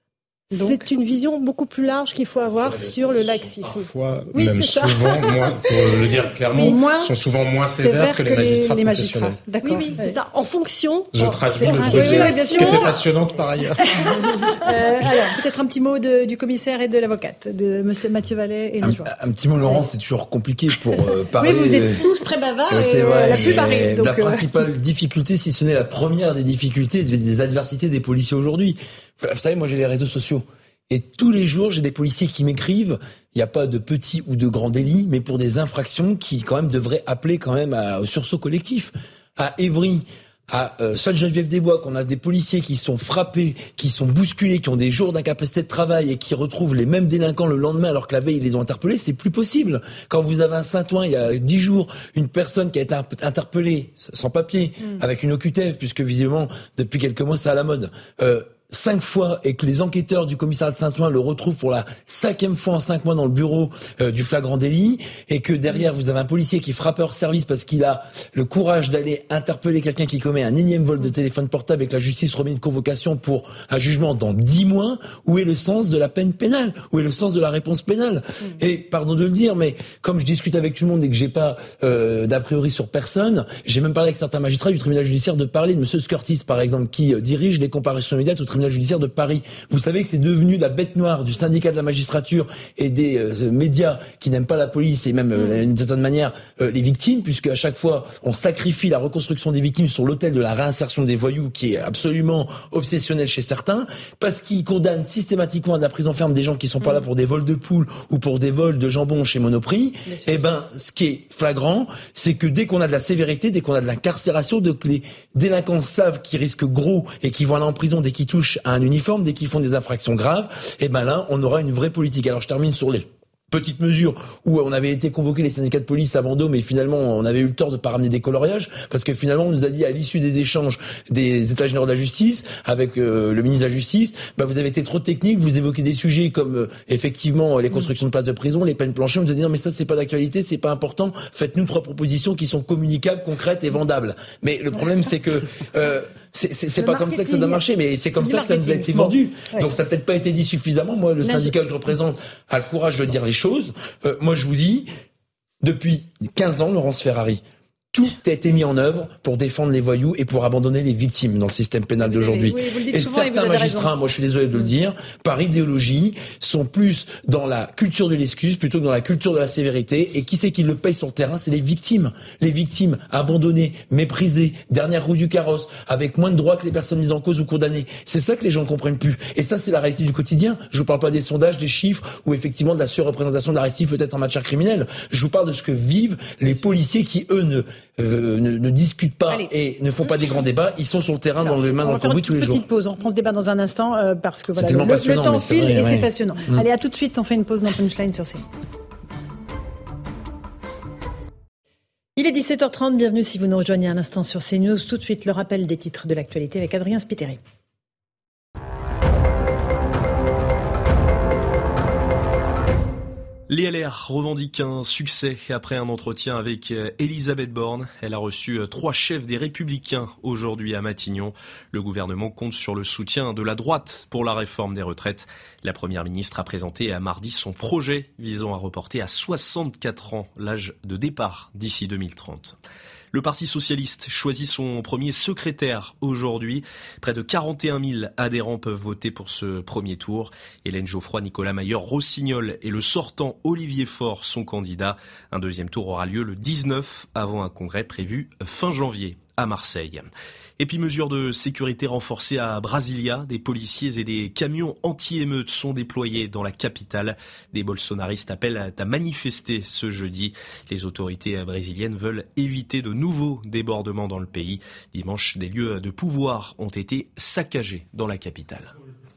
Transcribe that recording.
c'est une vision beaucoup plus large qu'il faut avoir sur le laxisme. Parfois, oui, même ça. souvent, moins, pour le dire clairement, moins sont souvent moins sévères que, que les magistrats les, les professionnels. Oui, oui, c'est ça. En fonction. Je bon, traduis le qui passionnante par ailleurs. Euh, alors, peut-être un petit mot de- du commissaire et de l'avocate, de Monsieur Mathieu Vallet et Un, un petit mot, Laurent, c'est toujours compliqué pour euh, parler. Oui, vous euh, êtes tous très bavards euh, c'est euh, vrai, la plus mais barrée. Donc, la euh, principale difficulté, si ce n'est la première des difficultés, des adversités des policiers aujourd'hui. Vous savez, moi j'ai les réseaux sociaux. Et tous les jours, j'ai des policiers qui m'écrivent. Il n'y a pas de petits ou de grands délits, mais pour des infractions qui quand même devraient appeler quand même à, au sursaut collectif. À Évry, à euh, Geneviève des Bois, qu'on a des policiers qui sont frappés, qui sont bousculés, qui ont des jours d'incapacité de travail et qui retrouvent les mêmes délinquants le lendemain alors que la veille ils les ont interpellés, c'est plus possible. Quand vous avez un Saint-Ouen, il y a dix jours, une personne qui a été interpellée sans papier, avec une OQTF, puisque visiblement depuis quelques mois c'est à la mode. Euh, cinq fois et que les enquêteurs du commissariat de Saint-Ouen le retrouvent pour la cinquième fois en cinq mois dans le bureau euh, du flagrant délit et que derrière vous avez un policier qui frappe hors service parce qu'il a le courage d'aller interpeller quelqu'un qui commet un énième vol de téléphone portable et que la justice remet une convocation pour un jugement dans dix mois, où est le sens de la peine pénale? Où est le sens de la réponse pénale? Et pardon de le dire, mais comme je discute avec tout le monde et que j'ai pas euh, d'a priori sur personne, j'ai même parlé avec certains magistrats du tribunal judiciaire de parler de Monsieur Scurtis par exemple qui euh, dirige les comparutions immédiates au tribunal tribunal judiciaire de Paris. Vous savez que c'est devenu la bête noire du syndicat de la magistrature et des euh, médias qui n'aiment pas la police et même euh, mm. d'une certaine manière les victimes, puisque à chaque fois on sacrifie la reconstruction des victimes sur l'autel de la réinsertion des voyous, qui est absolument obsessionnel chez certains, parce qu'ils condamnent systématiquement à la prison ferme des gens qui sont pas là mm. pour des vols de poules ou pour des vols de jambon chez Monoprix. Eh ben, ce qui est flagrant, c'est que dès qu'on a de la sévérité, dès qu'on a de l'incarcération, dès que les délinquants savent qu'ils risquent gros et qu'ils vont aller en prison dès qu'ils touchent à un uniforme, dès qu'ils font des infractions graves, eh ben là, on aura une vraie politique. Alors je termine sur les petite mesure où on avait été convoqué les syndicats de police à Vendôme et finalement on avait eu le tort de pas ramener des coloriages parce que finalement on nous a dit à l'issue des échanges des états généraux de la justice avec euh, le ministre de la justice bah vous avez été trop technique vous évoquez des sujets comme euh, effectivement les constructions de places de prison les peines planchées on nous a dit non mais ça c'est pas d'actualité c'est pas important faites-nous trois propositions qui sont communicables concrètes et vendables mais le problème c'est que euh, c'est pas comme ça que ça doit marcher, mais c'est comme ça que ça nous a été vendu. Donc ça n'a peut-être pas été dit suffisamment. Moi, le syndicat que je représente a le courage de dire les choses. Euh, moi, je vous dis, depuis 15 ans, Laurence Ferrari, tout a été mis en œuvre pour défendre les voyous et pour abandonner les victimes dans le système pénal d'aujourd'hui. et certains magistrats, moi je suis désolé de le dire, par idéologie, sont plus dans la culture de l'excuse plutôt que dans la culture de la sévérité. Et qui c'est qui le paye sur le terrain? C'est les victimes. Les victimes abandonnées, méprisées, dernière roue du carrosse, avec moins de droits que les personnes mises en cause ou condamnées. C'est ça que les gens ne comprennent plus. Et ça, c'est la réalité du quotidien. Je vous parle pas des sondages, des chiffres ou effectivement de la surreprésentation de la peut-être en matière criminelle. Je vous parle de ce que vivent les policiers qui, eux, ne euh, ne, ne, discutent pas et ne font pas des grands débats, ils sont sur le terrain dans le main dans le cambouis tous les jours. Petite pause, on reprend ce débat dans un instant euh, parce que voilà, le, le, temps file et c'est passionnant. Mm. Allez, à tout de suite, on fait une pause dans Punchline sur CNews. Il est 17h30, bienvenue si vous nous rejoignez un instant sur CNews. Tout de suite, le rappel des titres de l'actualité avec Adrien Spiteri. Les LR revendiquent un succès après un entretien avec euh, Elisabeth Borne. Elle a reçu euh, trois chefs des Républicains aujourd'hui à Matignon. Le gouvernement compte sur le soutien de la droite pour la réforme des retraites. La première ministre a présenté à mardi son projet visant à reporter à 64 ans l'âge de départ d'ici 2030. Le Parti socialiste choisit son premier secrétaire aujourd'hui. Près de 41 000 adhérents peuvent voter pour ce premier tour. Hélène Geoffroy, Nicolas Mayer, Rossignol et le sortant Olivier Faure sont candidats. Un deuxième tour aura lieu le 19 avant un congrès prévu fin janvier à Marseille. Et puis mesures de sécurité renforcées à Brasilia, des policiers et des camions anti-émeutes sont déployés dans la capitale. Des bolsonaristes appellent à manifester ce jeudi. Les autorités brésiliennes veulent éviter de nouveaux débordements dans le pays. Dimanche, des lieux de pouvoir ont été saccagés dans la capitale.